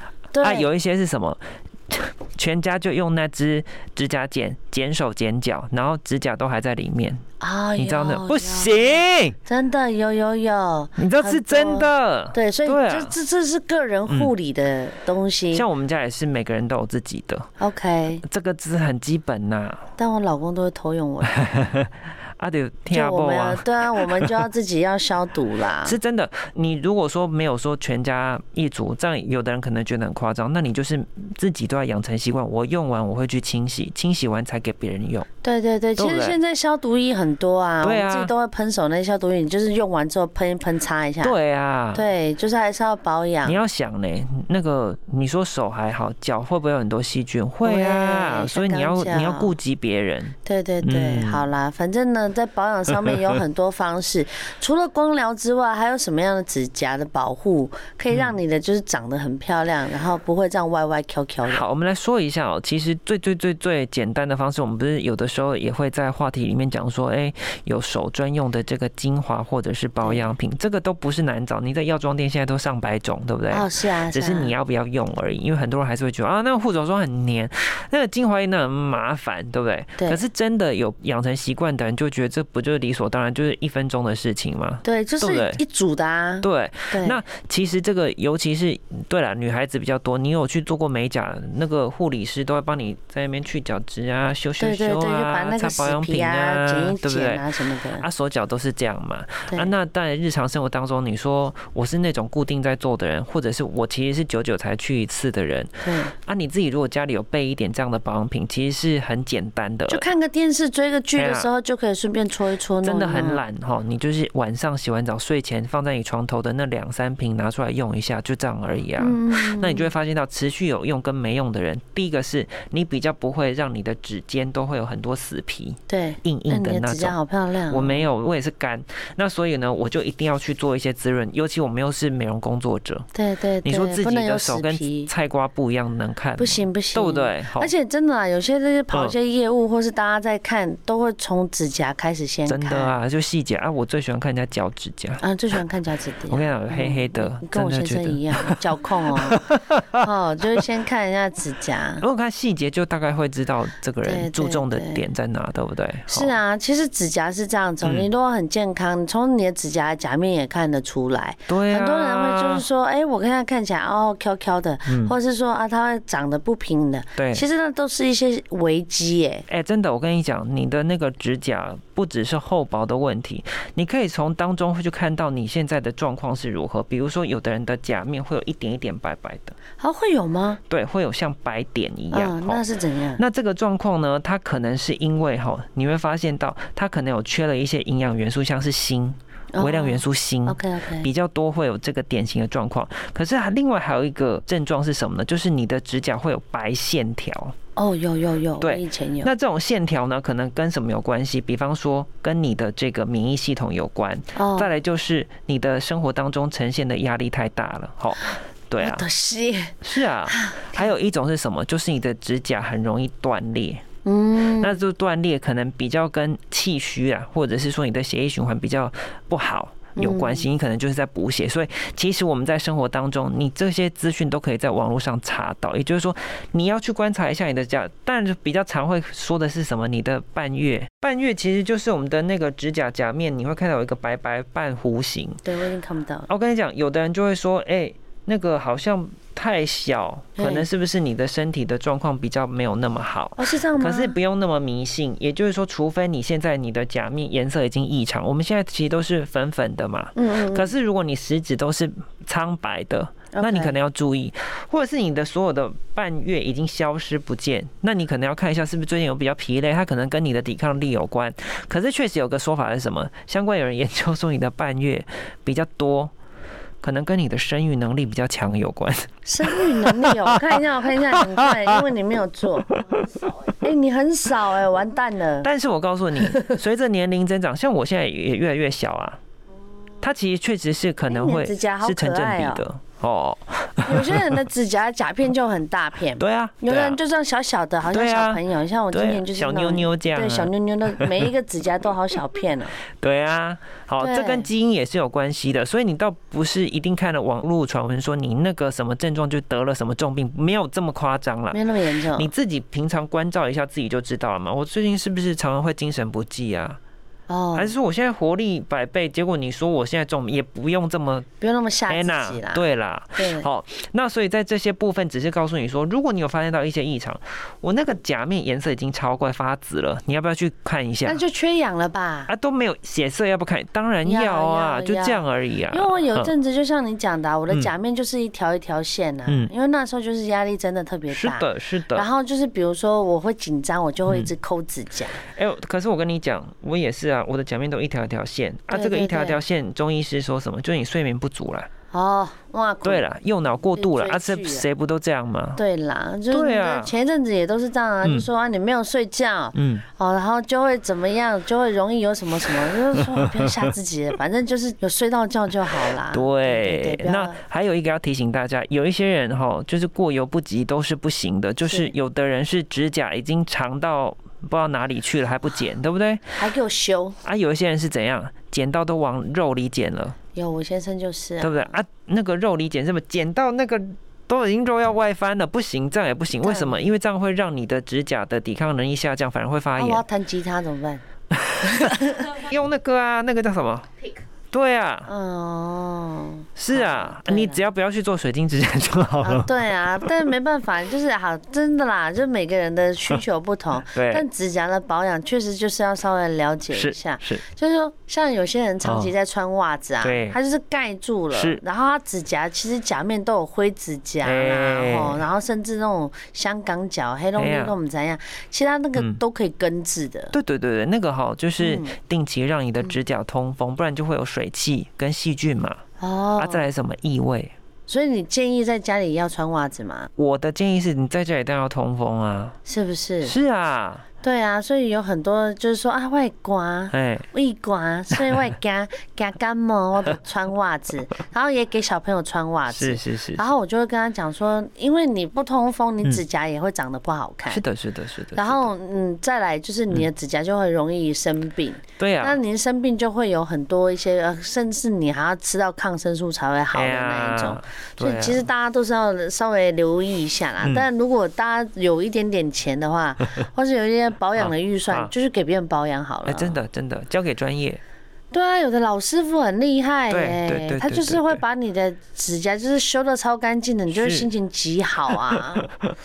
对，啊，有一些是什么？ 全家就用那只指甲剪剪手剪脚，然后指甲都还在里面，啊，你知道那有不，行，真的有有有。你知道是真很的。对，所以这对啊嗯这这是个人护理的东西。像我们家也是每个人都有自己的， OK，这个是很基本呐、但我老公都会偷用 我的，啊，得听就阿我伯们要啊，对啊，我们就要自己要消毒 啦。是真的。你如果说没有说全家一族，这样有的人可能觉得很夸张，那你就是自己都要养成习惯。我用完我会去清洗，清洗完才给别人用。对对对，对其不实对现在消毒液很多啊，对啊我自己都会喷手那些消毒液，你就是用完之后喷一喷擦一下。对啊，对，就是还是要保养你。要想呢，那个你说手还好，脚会不会有很多细菌？会啊，会所以你要像刚你要讲顾及别人。对对对，嗯好啦，反正呢，在保养上面有很多方式，除了光疗之外，还有什么样的指甲的保护可以让嗯你的就是长得很漂亮，然后不会这样歪歪翘翘的？好，我们来说一下哦。其实最最最最简单的方式，我们不是有的时候也会在话题里面讲说，哎，有手专用的这个精华或者是保养品，这个都不是难找。你在药妆店现在都上百种，对不对？哦，是啊，只是啊你要不要用而已，因为很多人还是会觉得啊，那个护手霜很黏，那个精华液那很麻烦，对不对？对可是真的有养成习惯的人，就觉得这不就是理所当然，就是一分钟的事情吗？对，就对不是对一组的啊。对，对，那其实这个，尤其是对了，女孩子比较多。你有去做过美甲，那个护理师都会帮你在那边去角质啊、修修对对修对，就把啊、那擦个死保养皮品啊剪一对不剪对？啊什么的。啊，手脚都是这样嘛。对啊，那在日常生活当中，你说我是那种固定在做的人，或者是我其实是久久才去一次的人对，啊，你自己如果家里有备一点这样的保养品，其实是很简单的。就看个电视、追个剧哎的呀时候，就可以顺便搓一搓。真的弄啊一弄很。懒哈，你就是晚上洗完澡睡前放在你床头的那两三瓶拿出来用一下，就这样而已啊。嗯那你就会发现到持续有用跟没用的人，第一个是你比较不会让你的指尖都会有很多死皮对，硬那硬的嗯你的那指甲种。好漂亮哦。我没有，我也是干，那所以呢，我就一定要去做一些滋润，尤其我们又是美容工作者，对对对，你说自不己能有的死手跟皮，菜瓜不一样能看吗，不行不行，对不？对？好而且真的啊，有些就是跑一些业务，或是大家在看，都会从指甲开始先真看。的啊，就细节啊，我最喜欢看人家脚指甲，啊，最喜欢看脚趾甲。我跟你讲，黑黑的你，跟真我的先觉生得。一样，脚控哦，哦，就是先看人家指甲。如果看细节，就大概会知道这个对对人注重的对点在哪，对不对？好是，啊，其实指甲是这样子哦，嗯你如果很健康，你从你的指甲的甲面也看得出来。对啊，很多人会就是说，哎，我看他看起来哦飘飘的，嗯或者是说啊，它会长得不平的，对，其实那都是一些危机耶。哎、真的，我跟你讲，你的那个指甲不只是厚薄的问题，你可以从当中会去看到你现在的状况是如何。比如说，有的人的甲面会有一点一点白白的，啊，会有吗？对，会有像白点一样。嗯，吼那是怎样？那这个状况呢，它可能是因为哈，吼你会发现到它可能有缺了一些营养元素，像是锌、微量元素锌。哦 OK OK，比较多会有这个典型的状况，可是还另外还有一个症状是什么呢？就是你的指甲会有白线条，哦，有有有，我对以前有。那这种线条呢，可能跟什么有关系？比方说跟你的这个免疫系统有关，哦再来就是你的生活当中呈现的压力太大了，吼。对我 啊，的是，是啊，还有一种是什么？就是你的指甲很容易断裂，嗯，那就断裂可能比较跟气虚啊，或者是说你的血液循环比较不好。有关系，你可能就是在补血，所以其实我们在生活当中，你这些资讯都可以在网络上查到。也就是说，你要去观察一下你的甲，但是比较常会说的是什么？你的半月，半月其实就是我们的那个指甲甲面，你会看到有一个白白半弧形。哦对我已经看不到了。我跟你讲，有的人就会说，哎、那个好像太小，可能嗯是不是你的身体的状况比较没有那么好？哦，是这样吗？可是不用那么迷信，也就是说，除非你现在你的假面颜色已经异常，我们现在其实都是粉粉的嘛。嗯，嗯可是如果你食指都是苍白的，嗯那你 OK 可能要注意，或者是你的所有的半月已经消失不见，那你可能要看一下是不是最近有比较疲累，它可能跟你的抵抗力有关。可是确实有个说法是什么？相关有人研究说你的半月比较多。可能跟你的生育能力比较强有关，生育能力哦，我看一下，我看一下，很快，因为你没有做。哎、你很少哎、完蛋了。但是我告诉你，随着年龄增长，像我现在也越来越小啊，它其实确实是可能哎你的会指甲好是成可正爱比哦的哦。有些人的指甲甲片就很大片， 对啊，有对的啊人就这样小小的，好像对啊小朋友。像我今对啊年就是小那妞种妞这样啊对，小妞妞的 每一个指甲都好小片哦、对啊，好，这对跟基因也是有关系的，所以你倒不是一定看了网络传闻说你那个什么症状就得了什么重病，没有这么夸张啦没。有那么严重。你自己平常关照一下自己就知道了嘛。我最近是不是常常会精神不济啊？哦还，是说我现在活力百倍，结果你说我现在重病，也不用这么不用那么吓哎呐自己啦。对啦。对好，那所以在这些部分，只是告诉你说，如果你有发现到一些异常，我那个假面颜色已经超过发紫了，你要不要去看一下那？就缺氧了吧？啊，都没有血色，要不看？当然要要啊，要就这样而已啊。因为我有一嗯阵子就像你讲的啊、我的嗯甲面就是一条一条线呐、啊嗯因为那时候就是压力真的特别是大。的，是然的。后就是比如说我会紧张，我就会一直抠指甲。哎、可是我跟你讲，我也是啊，我的假面都一条一条线啊。对这个对一条一对条线，中医师说什么？就是你睡眠不足啦，哦，哇，苦对啦，右脑过度了啊，是这追剧啊谁不都这样吗？对啦，就是对你啊的前一阵子也都是这样啊，嗯就说啊你没有睡觉，嗯，哦，然后就会怎么样，就会容易有什么什么，就是说哦不要吓自己， 反正就是有睡到觉就好啦。对对，对不。要那还有一个要提醒大家，有一些人哈，就是过犹不及都是不行的，就是是有的人是指甲已经长到不知道哪里去了还 不剪，对不对？还给我修。啊，有一些人是怎样，剪到都往肉里剪了。有我先生就是、啊对，不对啊？那个肉里剪什么？剪到那个都已经肉要外翻了，不行，这样也不行。对为什么？因为这样会让你的指甲的抵抗能力下降，反而会发啊我炎。要弹吉他怎么办？用那个啊，那个叫什么？对啊， 嗯，是啊，哦对啦你只要不要去做水晶指甲就好了。啊，对啊，但没办法，就是好，真的啦，就每个人的需求不同， 对，但指甲的保养确实就是要稍微了解是一下。是，就是说，像有些人长期哦在穿袜子啊，对他就是盖住了是，然后他指甲其实甲面都有灰指甲啦，哎哦，然后甚至那种香港脚、黑龙哎江呀都我们怎样，其他那个嗯都可以根治的。对对对对，那个哈，就是嗯定期让你的指甲通风，不然就会有水汽跟细菌嘛。哦啊，，再来什么异味？所以你建议在家里要穿袜子吗？我的建议是你在家里当然要通风啊。是不是？是啊， 对啊，所以有很多就是说啊，外刮、哎，胃刮，所以外 干、干感冒，我得穿袜子，然后也给小朋友穿袜子是。是是，嗯然后我就会跟他讲说，因为你不通风，你指甲也会长得不好看。是的，是的，是的。然后，嗯，再来就是你的指甲就会容易生病，对啊，那您生病就会有很多一些，呃甚至你还要吃到抗生素才会好的那一种。哎呀所以对啊其实大家都是要稍微留意一下啦。嗯但如果大家有一点点钱的 话，或是有一些保养的预算，啊啊就是给别人保养好了。哎，真。的真的交给专业，对啊，有的老师傅很厉害对耶、对对他对就是对会对把你的指甲就是修的超干净的，你就会是心情极好 啊。